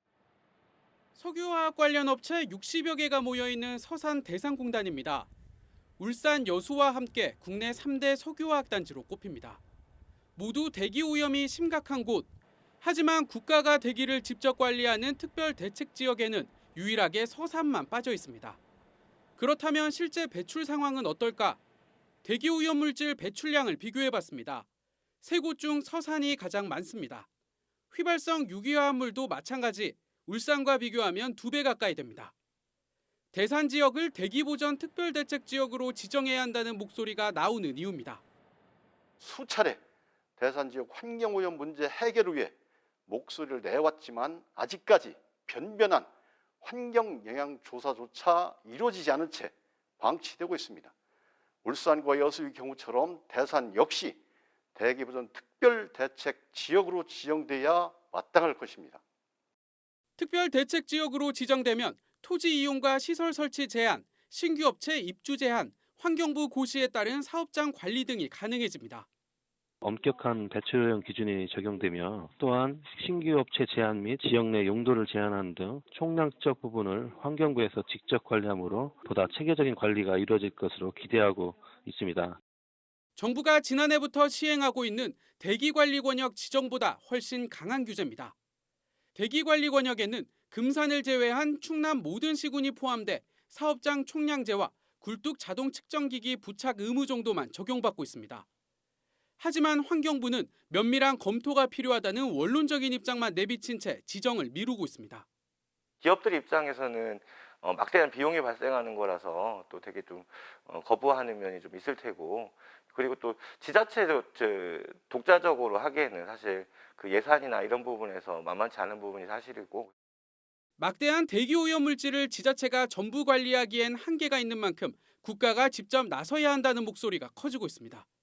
석유화학 관련 업체 60여 개가 모여 있는 서산 대산공단입니다. 울산 여수와 함께 국내 3대 석유화학 단지로 꼽힙니다. 모두 대기 오염이 심각한 곳. 하지만 국가가 대기를 직접 관리하는 특별 대책 지역에는 유일하게 서산만 빠져 있습니다. 그렇다면 실제 배출 상황은 어떨까? 대기 오염 물질 배출량을 비교해 봤습니다. 세 곳 중 서산이 가장 많습니다. 휘발성 유기화합물도 마찬가지 울산과 비교하면 두 배 가까이 됩니다. 대산 지역을 대기보전 특별대책 지역으로 지정해야 한다는 목소리가 나오는 이유입니다. 수차례 대산 지역 환경오염 문제 해결을 위해 목소리를 내왔지만 아직까지 변변한 환경 영향 조사조차 이루어지지 않은 채 방치되고 있습니다. 울산과 여수의 경우처럼 대산 역시 대기보전 특별 대책 지역으로 지정돼야 마땅할 것입니다. 특별 대책 지역으로 지정되면 토지 이용과 시설 설치 제한, 신규 업체 입주 제한, 환경부 고시에 따른 사업장 관리 등이 가능해집니다. 엄격한 배출오염 기준이 적용되며 또한 신규 업체 제한 및 지역 내 용도를 제한하는 등 총량적 부분을 환경부에서 직접 관리하므로 보다 체계적인 관리가 이루어질 것으로 기대하고 있습니다. 정부가 지난해부터 시행하고 있는 대기관리 권역 지정보다 훨씬 강한 규제입니다. 대기관리 권역에는 금산을 제외한 충남 모든 시군이 포함돼 사업장 총량제와 굴뚝 자동 측정기기 부착 의무 정도만 적용받고 있습니다. 하지만 환경부는 면밀한 검토가 필요하다는 원론적인 입장만 내비친 채 지정을 미루고 있습니다. 기업들 입장에서는 어, 막대한 비용이 발생하는 거라서 또 되게 좀 어, 거부하는 면이 좀 있을 테고 그리고 또 지자체 저, 저, 독자적으로 하기에는 사실 그 예산이나 이런 부분에서 만만치 않은 부분이 사실이고 막대한 대기 오염 물질을 지자체가 전부 관리하기엔 한계가 있는 만큼 국가가 직접 나서야 한다는 목소리가 커지고 있습니다.